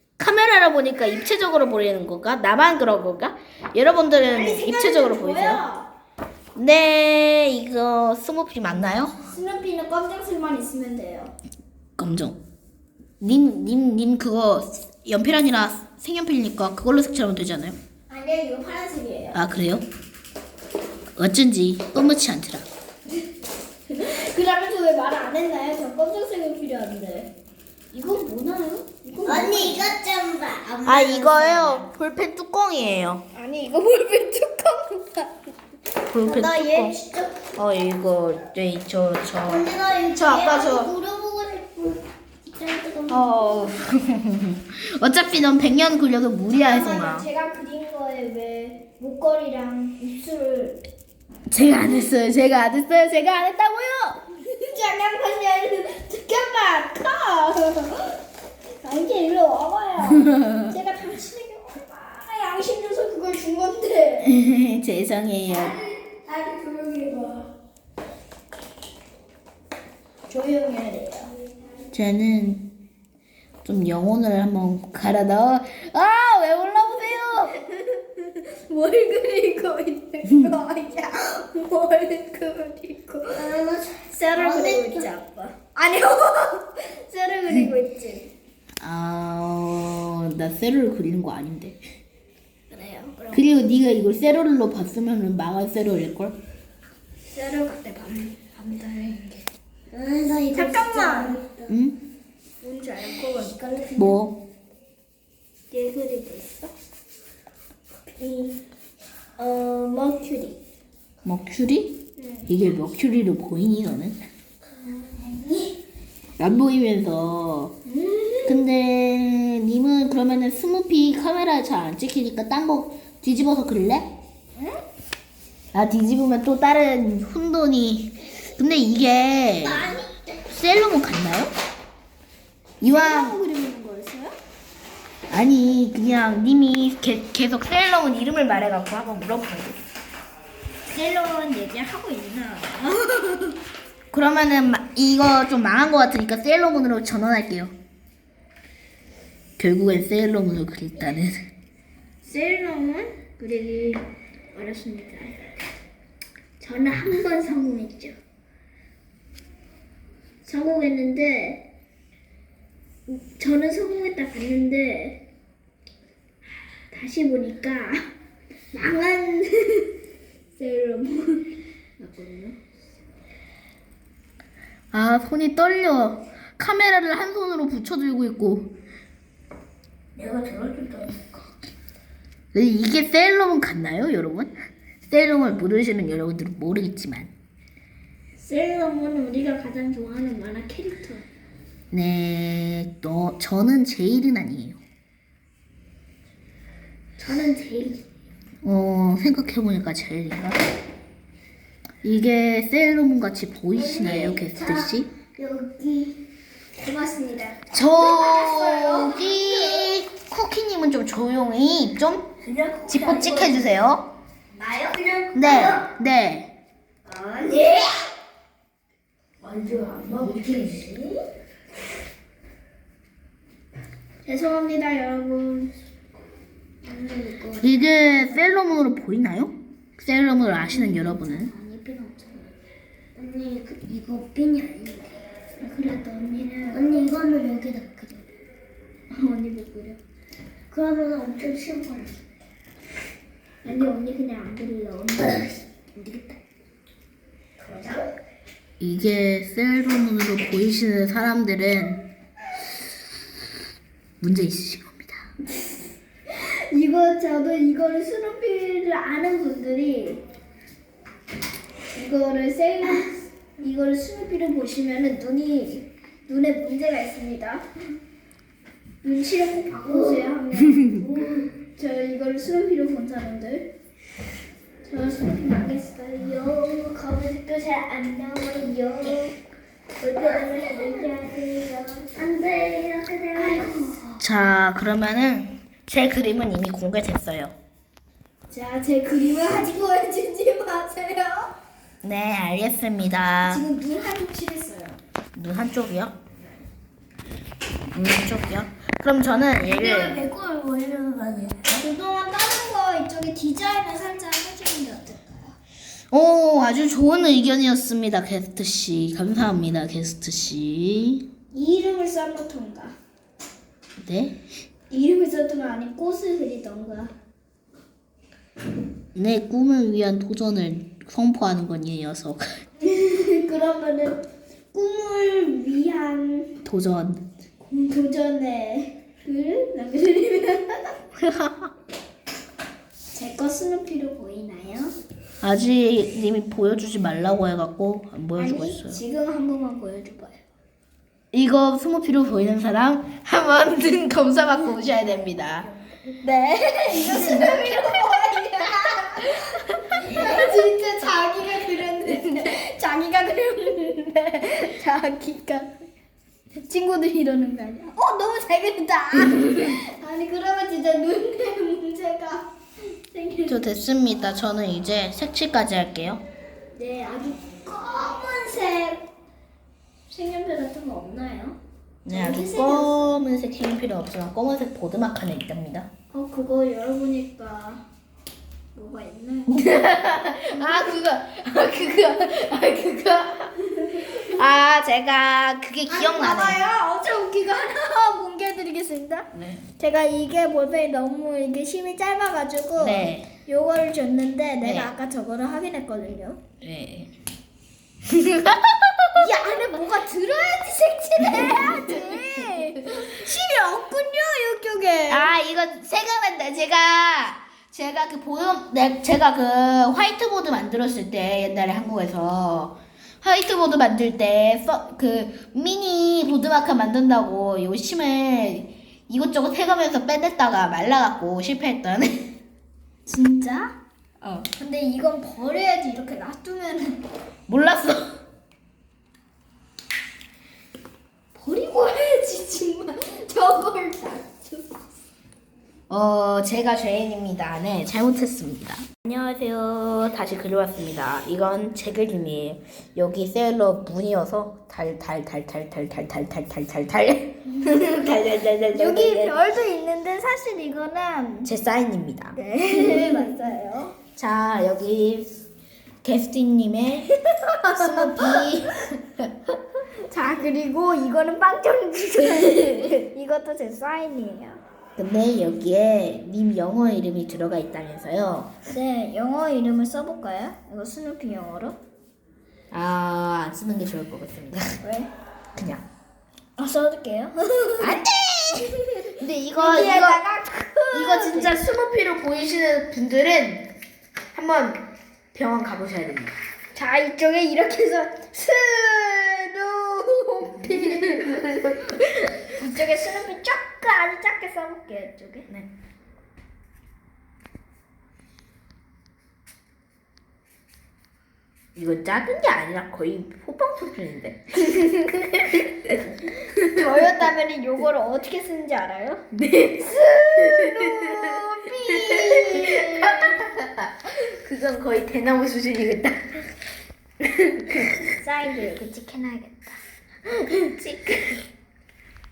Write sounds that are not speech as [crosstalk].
카메라라 보니까 입체적으로 보이는 건가? 나만 그런 건가? 여러분들은 입체적으로 보이세요? 네, 이거 스모피 맞나요? 스누피는 검정색만 있으면 돼요. 검정. 님, 님, 님 그거 연필 아니라 색연필이니까 그걸로 색칠하면 되잖아요. 아니요, 이거 파란색이에요. 아 그래요? 어쩐지 뻔뻔치 않더라. [laughs] 그러면서 왜말 안 했나요? 저 검정색이 필요한데. 이거 뭐나요? 언니 이것 좀 봐. 아 이거요 볼펜 뚜껑이에요. 아니 이거 볼펜 뚜껑 봐. 볼펜 나얘 뚜껑. 진짜. 어 이거 네저저 언니 나 이거 저 아까 저- 물어보고 싶어. 진짜 뜨거워. 어. [laughs] 어차피 넌 100년 굴려도 무리야 해송아. 제가 그린 거에 왜 목걸이랑 입술을 제가 안 했어요. 제가 안 했어요. 제가 안 했다고요. 잠깐만요. 잠깐만 커. 이제 일로 와봐요. [laughs] 제가 당신에게 얼마나 양심 줘서 그걸 준 건데. [laughs] 죄송해요. 아니 조용히 해봐. 조용히 해야 돼요. 저는 좀 영혼을 한번 갈아 넣어. 아, 왜 올라오세요? [laughs] 뭘 그리고 있는 거야? 뭘 그리고? 셀을 그리고 있지 아빠. 아니요. 셀을 그리고 있지. 아, 나 세로를 그리는 거 아닌데. 그래요. 그럼 그리고 네가 이걸 세로로 봤으면은 망한 세로일 걸. 셀을 그때 밤 밤달린 게. 아, 나 이거 잠깐만. 응? 뭔지 알고 뭐? 얘 그리고 있어? 이 어, 머큐리. 머큐리? 이게 머큐리로 보이니 너는? 안 보이면서. 근데 님은 그러면은 스무피 카메라에 잘 안 찍히니까 딴 거 뒤집어서 그릴래? 아 뒤집으면 또 다른 혼돈이. 근데 이게 셀러문 같나요? 이왕 그리는 거였어요? 아니 그냥 님이 게, 계속 셀러문 이름을 말해갖고 한번 물어봐요. 셀러는 얘기하고 있나? [laughs] 그러면은 마- 이거 좀 망한 것 같으니까 세일러문으로 전환할게요. 결국엔 세일러문을 그렸다는. 셀러는 그리기 어렵습니다. 저는 한 번 성공했죠. 성공했는데 저는 성공했다 봤는데 다시 보니까 [laughs] 망한 [laughs] 셀러문 맞거든요. 아 손이 떨려. 카메라를 한 손으로 붙여들고 있고. 내가 줄. 근데 이게 세일러문 같나요, 여러분? 세일러문 모르시는 여러분들은 모르겠지만. 셀러문은 우리가 가장 좋아하는 만화 캐릭터. 네, 너 저는 제일은 아니에요. 저는 제일 어 생각해보니까 제일인가? 이게 세일러문 같이 보이시나요, 게스트 씨? 여기 고맙습니다. 저기 쿠키님은 좀 조용히 좀 짚고 해주세요. 나요? 그냥 네, 네. 아니. 먼저 안 먹겠지? 죄송합니다, 여러분. 이게 셀러문으로 보이나요? 셀러문을 아시는 여러분은? 필요 없잖아. 언니 그, 이거 핀이 아닌데. 그래도 언니는 언니 이거는 여기다 그려. 언니도 그래. 그러면 엄청 쉬운 거야. 아니 언니 그냥 안 그릴래. 언니 안 되겠다. 그러자. 이게 셀러문으로 보이시는 사람들은 문제 있으신 겁니다. [laughs] 이거 저도 이거를 스누피를 아는 분들이 이거를 셀 이거를 스누피를 보시면은 눈이 눈에 문제가 있습니다. 눈치를 꼭 하면 저 이거를 스누피로 본 사람들 저 스누피 망했어요. 검은색도 잘 안 나와요. 어떻게? 안 돼요. 자, 그러면은 제 그림은 이미 공개됐어요. 자, 제 그림을 아직 보여주지 마세요. 네, 알겠습니다. 지금 눈 한쪽 칠했어요. 눈 한쪽이요? 눈 한쪽이요? 그럼 저는 얘를 배꼽을 보이는 거 아니야? 그동안 다른 거 이쪽에 디자인을 살짝 해주는 게 어떨까요? 오, 아주 좋은 의견이었습니다, 게스트 씨. 감사합니다, 게스트 씨. 이름을 써놓던가. 네? 이름을 써두면 아니 꽃을 그리던가. 내 꿈을 위한 도전을 선포하는 건 이 녀석. [laughs] 그러면은 꿈을 위한 도전. 도전의 글 남겨드리면 제거 스누피로 보이나요? 아직 님이 보여주지 말라고 해갖고 안 보여주고 아니 있어요. 지금 한 번만 보여줘봐요. 이거 스모피로 보이는 사람 한번 등 검사 받고 오셔야 됩니다. 네, [laughs] 이거 스누피로? 진짜 자기가 그렸는데 자기가 그렸는데 자기가 친구들이 이러는 거 아니야? 어 너무 잘 그렸다. 아니 그러면 진짜 눈에 문제가 생길. 저 됐습니다. 저는 이제 색칠까지 할게요. 네, 아주 검은색 색연필 같은 거 없나요? 네, 아주 검은색 흰 필요 없지만 검은색 하나 있답니다. 어 그거 열어보니까 뭐가 있나요? [laughs] 아 그거, 아 그거, 아 그거. 아 제가 그게 기억나네요. 봐봐요. 엄청 웃기고 하나 [laughs] 공개해드리겠습니다. 네. 제가 이게 볼펜이 너무 이게 심이 짧아가지고 네. 요거를 줬는데 내가 네. 아까 저거를 확인했거든요. 네. 이 안에 뭐가 들어야지 색칠해야지. 심이 [laughs] 없군요 이쪽에. 아 이거 생각난다. 제가 제가 그 보험, 네, 제가 그 화이트보드 만들었을 때 옛날에 한국에서 화이트보드 만들 때 그 미니 보드마커 만든다고 요 심을 이것저것 해가면서 빼냈다가 말라갖고 실패했던. [laughs] 진짜? 어. 근데 이건 버려야지 이렇게 놔두면은 몰랐어. 버리고 해야지 정말 저걸 놔두. 어, 제가 죄인입니다. 네, 잘못했습니다. 안녕하세요. 다시 그려왔습니다. 이건 제 그림이에요. 여기 셀러 문이어서 달, 달, 달, 달, 달, 달, 달, 달, 달, 달, 달, 달, 달, 달, 달, 여기 달, 별도 있는데 사실 이거는 제 사인입니다. 네 맞아요. 자, 여기 게스트님의 스누피. 자 그리고 이거는 빵점 주세요. 이것도 제 사인이에요. 근데 여기에 님 영어 이름이 들어가 있다면서요. 네 영어 이름을 써볼까요? 이거 스누피 영어로? 아, 안 쓰는 게 좋을 것 같습니다. 왜? 그냥. 아 써둘게요. 안 돼! 근데 이거, 이거, 여기에다가 큰 이거 진짜 스모피로 보이시는 분들은 한번 병원 가보셔야 됩니다. 자 이쪽에 이렇게 해서 스누피 [laughs] 이쪽에 스누피 조금 아주 작게 써볼게요 이쪽에 네. 이거 작은 게 아니라 거의 호빵 수준인데. 심사위원이 요거를 어떻게 쓰는지 알아요? 네. 스누피. [laughs] 그건 거의 대나무 수준이겠다. 사인도 이렇게 찍해놔야겠다. 찍.